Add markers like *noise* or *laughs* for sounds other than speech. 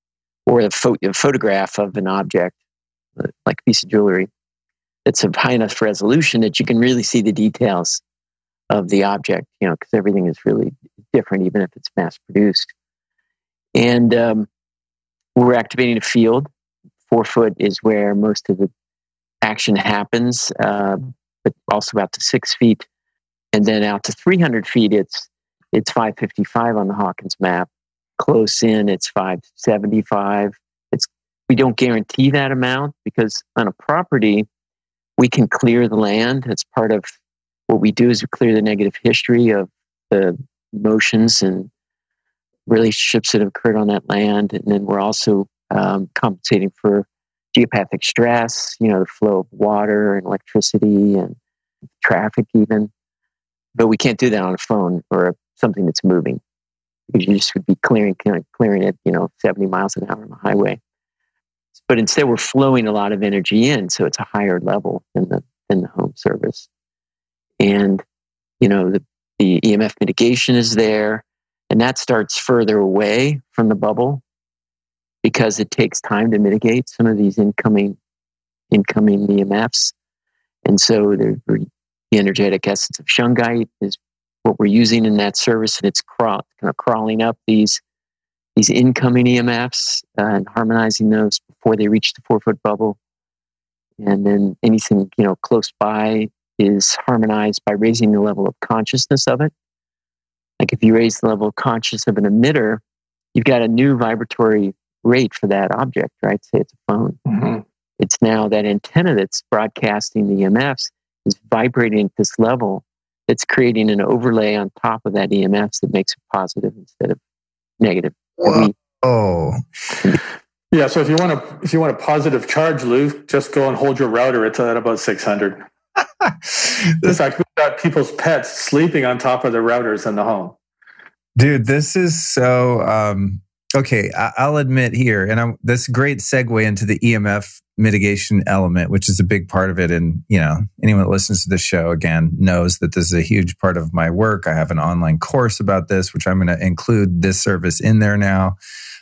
or a, pho- a photograph of an object, uh, like a piece of jewelry, that's of high enough resolution that you can really see the details of the object, you know, because everything is really different, even if it's mass produced. And um, we're activating a field. Four foot is where most of the action happens, uh, but also out to six feet. And then out to 300 feet, it's it's 555 on the Hawkins map close in, it's 575. It's we don't guarantee that amount because on a property, we can clear the land. It's part of what we do is we clear the negative history of the motions and relationships that have occurred on that land. And then we're also um, compensating for geopathic stress, you know, the flow of water and electricity and traffic even. But we can't do that on a phone or something that's moving you just would be clearing, clearing it, you know, 70 miles an hour on the highway. But instead, we're flowing a lot of energy in, so it's a higher level than the than the home service. And you know, the, the EMF mitigation is there, and that starts further away from the bubble because it takes time to mitigate some of these incoming incoming EMFs. And so the, the energetic essence of shungite is what we're using in that service, and it's crawl, kind of crawling up these these incoming EMFs uh, and harmonizing those before they reach the four foot bubble. And then anything you know close by is harmonized by raising the level of consciousness of it. Like if you raise the level of consciousness of an emitter, you've got a new vibratory rate for that object, right? Say it's a phone. Mm-hmm. It's now that antenna that's broadcasting the EMFs is vibrating at this level it's creating an overlay on top of that EMFs that makes it positive instead of negative. Oh. Yeah, so if you want to if you want a positive charge, Lou, just go and hold your router. It's at about six hundred. *laughs* in fact, we've got people's pets sleeping on top of their routers in the home. Dude, this is so um, okay. I, will admit here, and I'm, that's a great segue into the EMF mitigation element, which is a big part of it. And, you know, anyone that listens to this show again knows that this is a huge part of my work. I have an online course about this, which I'm going to include this service in there now.